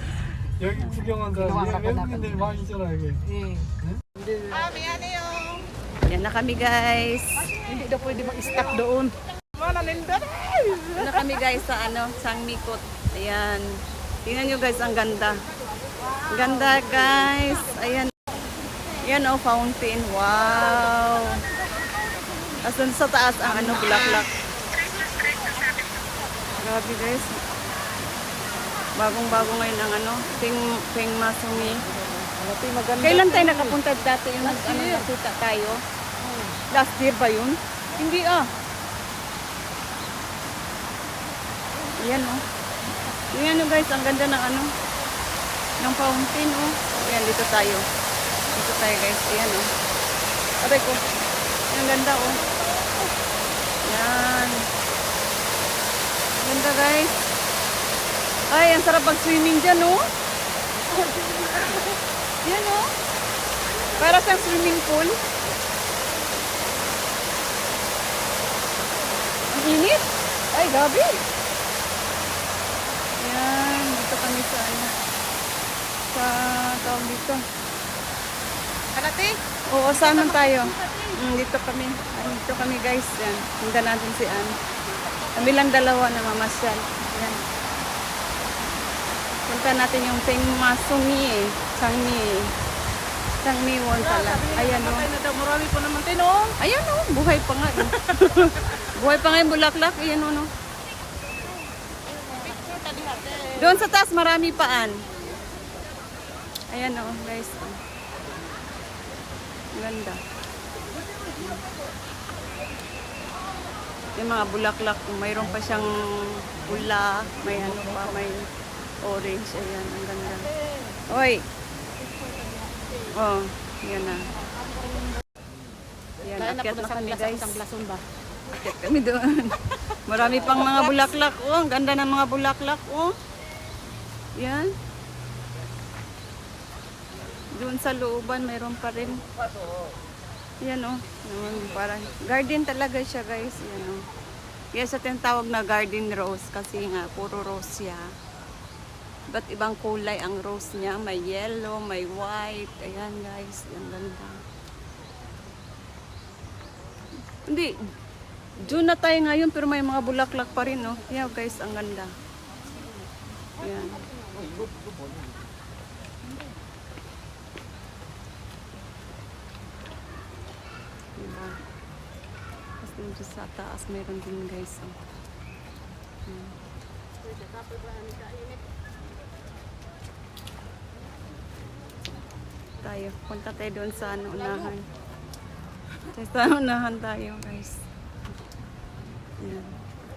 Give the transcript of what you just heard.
여기 구경한 사람 외국인들 많이 있잖아 여기. 예. 아 미안해요. Yan na kami guys. Hindi daw pwede mag-stack doon. Yan na kami guys sa ano, Sangmikot. Ayan. Tingnan nyo guys, ang ganda. Ganda guys. Ayan. Ayan oh, fountain. Wow. Tapos dun sa taas ang ano, bulaklak. Grabe guys. Bagong-bago ngayon ang ano, Ping, Ping Masumi. Kailan tayo nakapunta dati yung ano, nakita tayo? Last year ba yun? Hindi ah. Ayan oh. Ayan oh guys, ang ganda ng ano, ng fountain oh. Ayan, dito tayo. Dito tayo guys, ayan oh. Aray ko. Ang ganda oh. Ang Ganda guys. Ay, ang sarap mag-swimming dyan oh. Yan oh. Para sa swimming pool. Ang init. Ay, gabi. Yan, dito kami sa ano. Sa tawag dito. Kalate Oo, saan tayo? Mm, dito kami. Ay, dito kami guys. Yan. Punta natin si Ann. Kami lang dalawa na mamasyal. Yan. Punta natin yung Peng Masumi eh. Sangmi eh. Sangmi Won pala. Ayan o. na daw marami po naman tinong Ayan o. Buhay pa nga eh. buhay pa nga yung bulaklak. Ayan o no. Doon sa taas marami paan. Ayan o guys. oh. Ang Ganda. Yung mga bulaklak, mayroon pa siyang pula, may ano pa, may orange. Ayan, ang ganda. Oy! Oh, yan na. Yan, akyat na kami guys. Akyat kami doon. Marami pang mga bulaklak. Oh, ang ganda ng mga bulaklak. Oh. Yan. Doon sa looban, mayroon pa rin. Yan oh. Yung parang garden talaga siya guys. Yan oh. Kaya sa tinatawag na garden rose kasi nga puro rose siya. Ba't ibang kulay ang rose niya? May yellow, may white. Ayan guys, ang ganda. Hindi, June na tayo ngayon pero may mga bulaklak pa rin, no? Yeah, guys, ang ganda. Yan. Diba? Tapos dun sa taas, meron din guys. Oh. Yan. Tayo, punta tayo doon sa ano, unahan. Sa unahan tayo, guys. Yan.